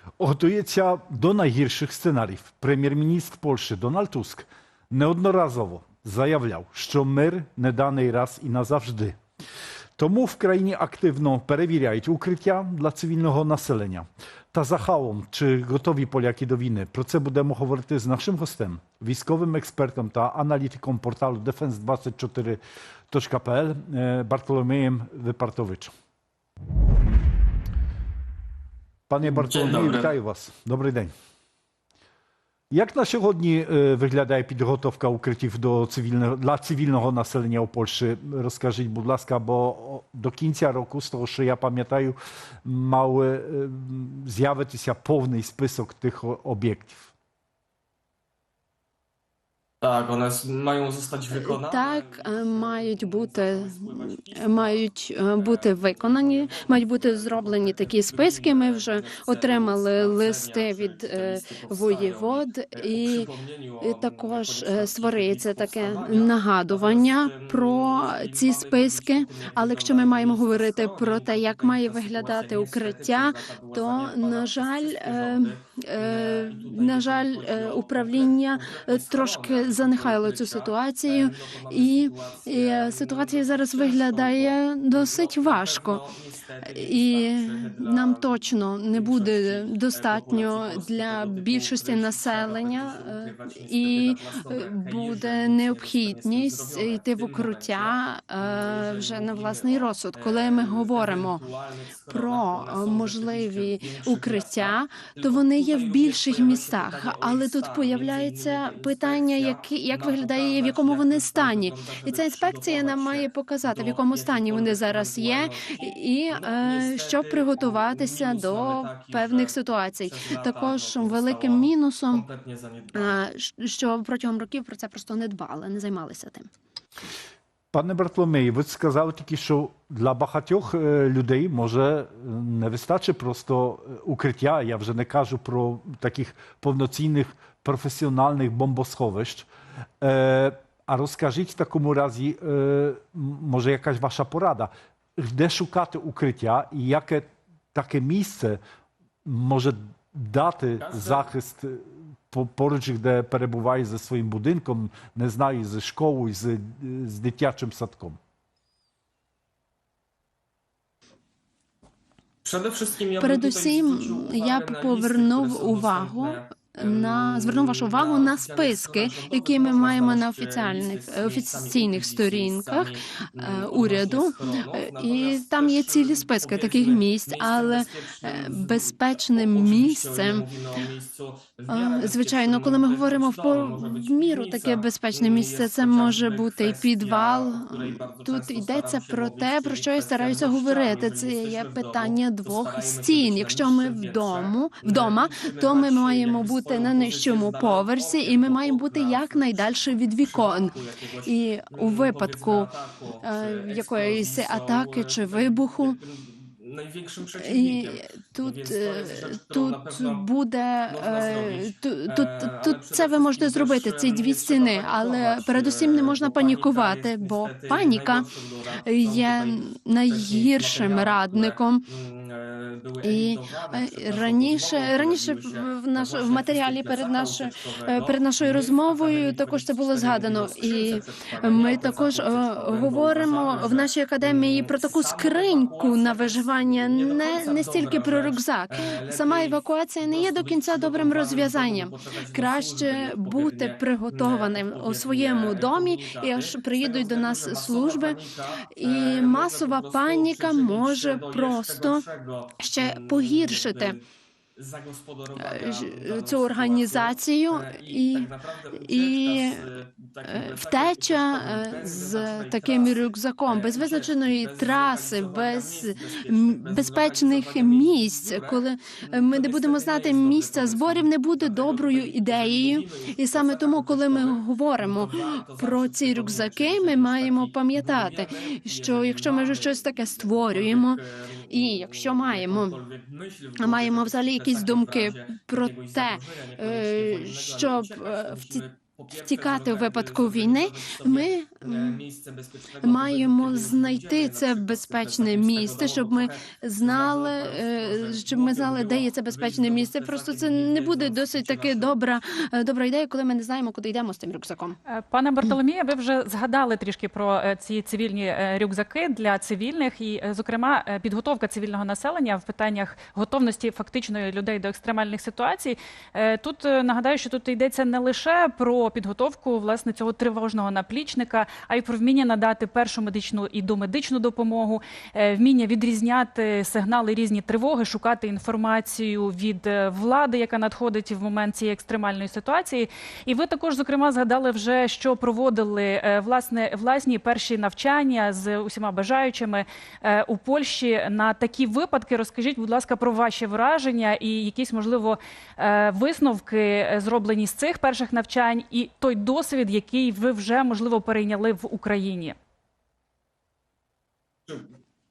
готується до найгірших сценаріїв. Прем'єр-міністр Польщі Дональд Туск неодноразово заявляв, що мир не даний раз і назавжди. Тому в країні активно перевіряють укриття для цивільного населення. Та загалом, чи готові поляки до війни? Про це будемо говорити з нашим гостем, військовим експертом та аналітиком порталу defense24.pl е, Бартоломеєм Випартовичем. Пане Бартоломею, добрий. вітаю вас. Добрий день. Як на сьогодні е, виглядає підготовка укриттів до цивільного для цивільного населення у Польщі? Розкажіть, будь ласка, бо о, до кінця року, з того, що я пам'ятаю, мав е, м, з'явитися повний список тих о- об'єктів. Tak, one s- mają zostać. Так, е, мають бути мають е, бути виконані, мають бути зроблені такі списки. Ми вже отримали листи від е, воєвод, і також е, створюється таке нагадування про ці списки. Але якщо ми маємо говорити про те, як має виглядати укриття, то на жаль, на жаль, управління трошки занехайло цю ситуацію, і, і ситуація зараз виглядає досить важко. І нам точно не буде достатньо для більшості населення, і буде необхідність йти в укриття е, вже на власний розсуд. Коли ми говоримо про можливі укриття, то вони є в більших містах. Але тут появляється питання, як, як виглядає, в якому вони стані, і ця інспекція нам має показати, в якому стані вони зараз є, і е, щоб приготуватися до певних ситуацій. Також великим мінусом, е, що протягом років про це просто не дбали, не займалися тим. Пане Бартоломею, ви сказали тільки, що для багатьох е, людей може е, не вистачить просто е, укриття. Я вже не кажу про таких повноцінних професіональних бомбосховищ. А розкажіть в такому разі, може якась ваша порада, де шукати укриття і яке таке місце може дати захист поруч, де перебуває за своїм будинком, не знаю, з школою, з, з дитячим садком. Передусім, я б повернув увагу на звернув вашу увагу на списки, які ми маємо на e, офіціальних офіційних сторінках е, уряду, mm, Е, і там є цілі e, списки таких місць, але е, безпечним місцем. Звичайно, коли ми говоримо в міру таке безпечне mm, місце, це може бути і підвал. Тут йдеться про те, про що я стараюся говорити. Це є питання двох стін. Якщо ми вдома, musimy то ми маємо jakby бути на нижчому поверсі, і ми маємо бути якнайдальше від вікон. І у випадку е, якоїсь атаки чи вибуху. І тут, е, тут буде можна е, тут, тут це ви можете зробити. Ці дві стіни, але передусім не можна панікувати, бо паніка є найгіршим радником. Były І е, раніше, раніше в наш в матеріалі перед нашою перед нашою розмовою також це було згадано. І ми також е, говоримо в нашій академії про таку скриньку на виживання, не не, стільки про рюкзак. Е, Сама евакуація не є до кінця добрим розв'язанням. Краще бути приготованим у своєму домі, і аж приїдуть до нас служби, і е, масова паніка може просто ще погіршити цю організацію. E, і, і e, е, втеча е, з таким рюкзаком, e, без визначеної траси, без безпечних місць, коли е, ми не будемо знати місця зборів, не буде доброю ідеєю. І саме тому, коли ми говоримо про ці рюкзаки, ми маємо пам'ятати, що якщо ми вже щось таке створюємо, і e, якщо маємо маємо взагалі якісь думки про те, е, щоб uciekać, е, втікати у випадку війни, ми маємо знайти це безпечне місце, щоб ми знали, е, щоб ми знали, де є це безпечне місце. Просто це не буде досить таки добра, е, добра ідея, коли ми не знаємо, куди йдемо з тим рюкзаком. Е, Пане Бартоломія, ви вже згадали трішки про ці цивільні рюкзаки для цивільних, і, зокрема, підготовка цивільного населення в питаннях готовності фактичної людей до екстремальних ситуацій. Тут нагадаю, що тут йдеться не лише про підготовку власне цього тривожного наплічника, а й про вміння надати першу медичну і домедичну допомогу, е, вміння відрізняти сигнали різні тривоги, шукати інформацію від е, влади, яка надходить в момент цієї екстремальної ситуації. І ви також, зокрема, згадали вже, що проводили е, власне власні перші навчання з усіма бажаючими у Польщі на такі випадки. Розкажіть, будь ласка, про ваші враження і якісь можливо висновки зроблені з цих перших навчань, і той досвід, який ви вже можливо перейняли в Україні.